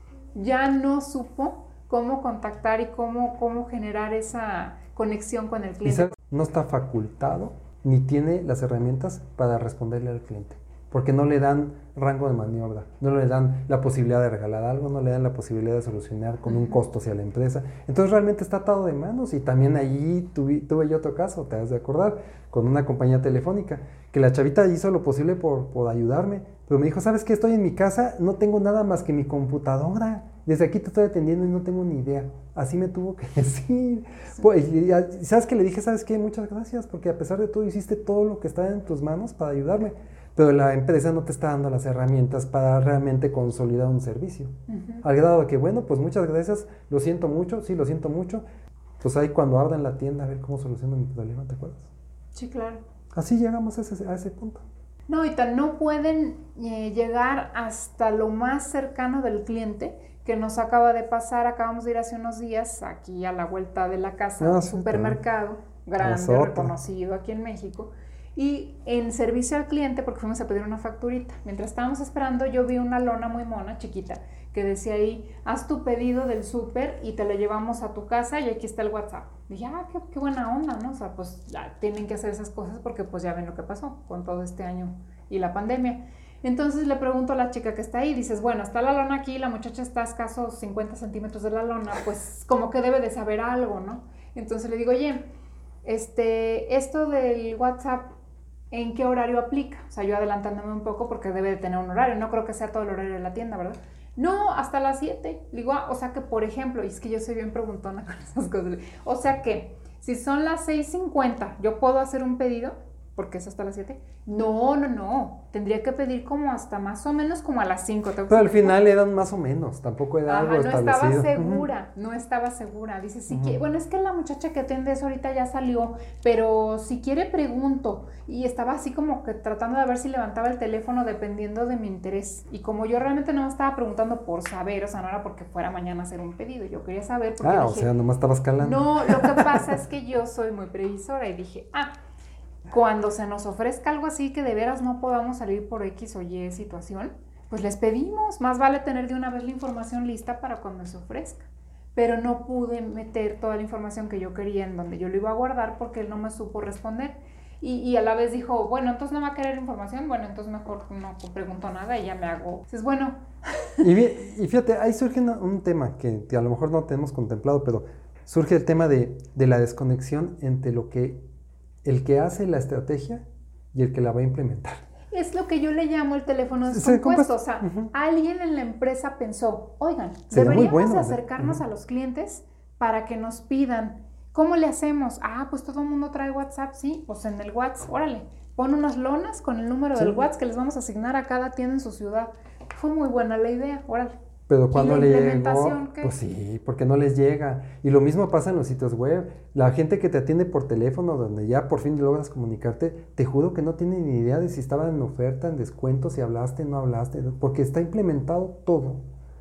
ya no supo cómo contactar y cómo, cómo generar esa conexión con el cliente. No está facultado ni tiene las herramientas para responderle al cliente porque no le dan rango de maniobra, no le dan la posibilidad de regalar algo, no le dan la posibilidad de solucionar con un costo hacia la empresa. Entonces realmente está atado de manos y también allí tuve, tuve yo otro caso, te has de acordar, con una compañía telefónica, que la chavita hizo lo posible por, por ayudarme, pero me dijo, ¿sabes qué? Estoy en mi casa, no tengo nada más que mi computadora. Desde aquí te estoy atendiendo y no tengo ni idea. Así me tuvo que decir. Pues, ¿Sabes qué? Le dije, ¿sabes qué? Muchas gracias, porque a pesar de todo hiciste todo lo que estaba en tus manos para ayudarme pero la empresa no te está dando las herramientas para realmente consolidar un servicio. Al grado de que, bueno, pues muchas gracias, lo siento mucho, sí, lo siento mucho. Pues ahí cuando abran la tienda a ver cómo solucionan mi problema, ¿te acuerdas? Sí, claro. Así llegamos a ese, a ese punto. No, y tan no pueden eh, llegar hasta lo más cercano del cliente que nos acaba de pasar. Acabamos de ir hace unos días aquí a la vuelta de la casa, ah, un supermercado grande, reconocido aquí en México y en servicio al cliente, porque fuimos a pedir una facturita. Mientras estábamos esperando, yo vi una lona muy mona, chiquita, que decía ahí, haz tu pedido del súper y te lo llevamos a tu casa y aquí está el WhatsApp. dije, ah, qué, buena onda, ¿no? O sea, pues ya tienen que hacer esas cosas porque pues ya ven lo que pasó con todo este año y la pandemia. Entonces le pregunto a la chica que está ahí, dices, bueno, está la lona aquí, la muchacha está a escasos 50 centímetros de la lona, pues como que debe de saber algo, ¿no? Entonces le digo, oye, este, esto del WhatsApp en qué horario aplica. O sea, yo adelantándome un poco porque debe de tener un horario. No creo que sea todo el horario de la tienda, ¿verdad? No, hasta las 7. Digo, ah, o sea que, por ejemplo, y es que yo soy bien preguntona con esas cosas. O sea que, si son las 6.50, ¿yo puedo hacer un pedido? Porque es hasta las 7. No, no, no. Tendría que pedir como hasta más o menos como a las 5. Pero al final eran más o menos, tampoco era algo no estaba segura, no estaba segura. Dice, sí que, bueno, es que la muchacha que atiende eso ahorita ya salió, pero si quiere pregunto. Y estaba así como que tratando de ver si levantaba el teléfono dependiendo de mi interés. Y como yo realmente no me estaba preguntando por saber, o sea, no era porque fuera mañana a hacer un pedido, yo quería saber. Porque ah, o sea, nomás estabas calando. No, lo que pasa es que yo soy muy previsora y dije, ah, cuando se nos ofrezca algo así que de veras no podamos salir por X o Y situación, pues les pedimos, más vale tener de una vez la información lista para cuando se ofrezca. Pero no pude meter toda la información que yo quería en donde yo lo iba a guardar porque él no me supo responder. Y, a la vez dijo, bueno, entonces no va a querer información, bueno, entonces mejor no pregunto nada y ya me hago. Entonces, bueno. Y, y fíjate, ahí surge un tema que, a lo mejor no tenemos contemplado, pero surge el tema de, de la desconexión entre lo que el que hace la estrategia y el que la va a implementar. Es lo que yo le llamo el teléfono descompuesto. O sea, alguien en la empresa pensó, oigan, deberíamos acercarnos a los clientes para que nos pidan, ¿cómo le hacemos? Ah, pues todo el mundo trae WhatsApp, sí, pues en el WhatsApp, órale, pon unas lonas con el número del WhatsApp que les vamos a asignar a cada tienda en su ciudad. Fue muy buena la idea, órale. Pero cuando le llegó, qué? pues sí, porque no les llega. Y lo mismo pasa en los sitios web. La gente que te atiende por teléfono, donde ya por fin logras comunicarte, te juro que no tiene ni idea de si estaban en oferta, en descuento, si hablaste, no hablaste, porque está implementado todo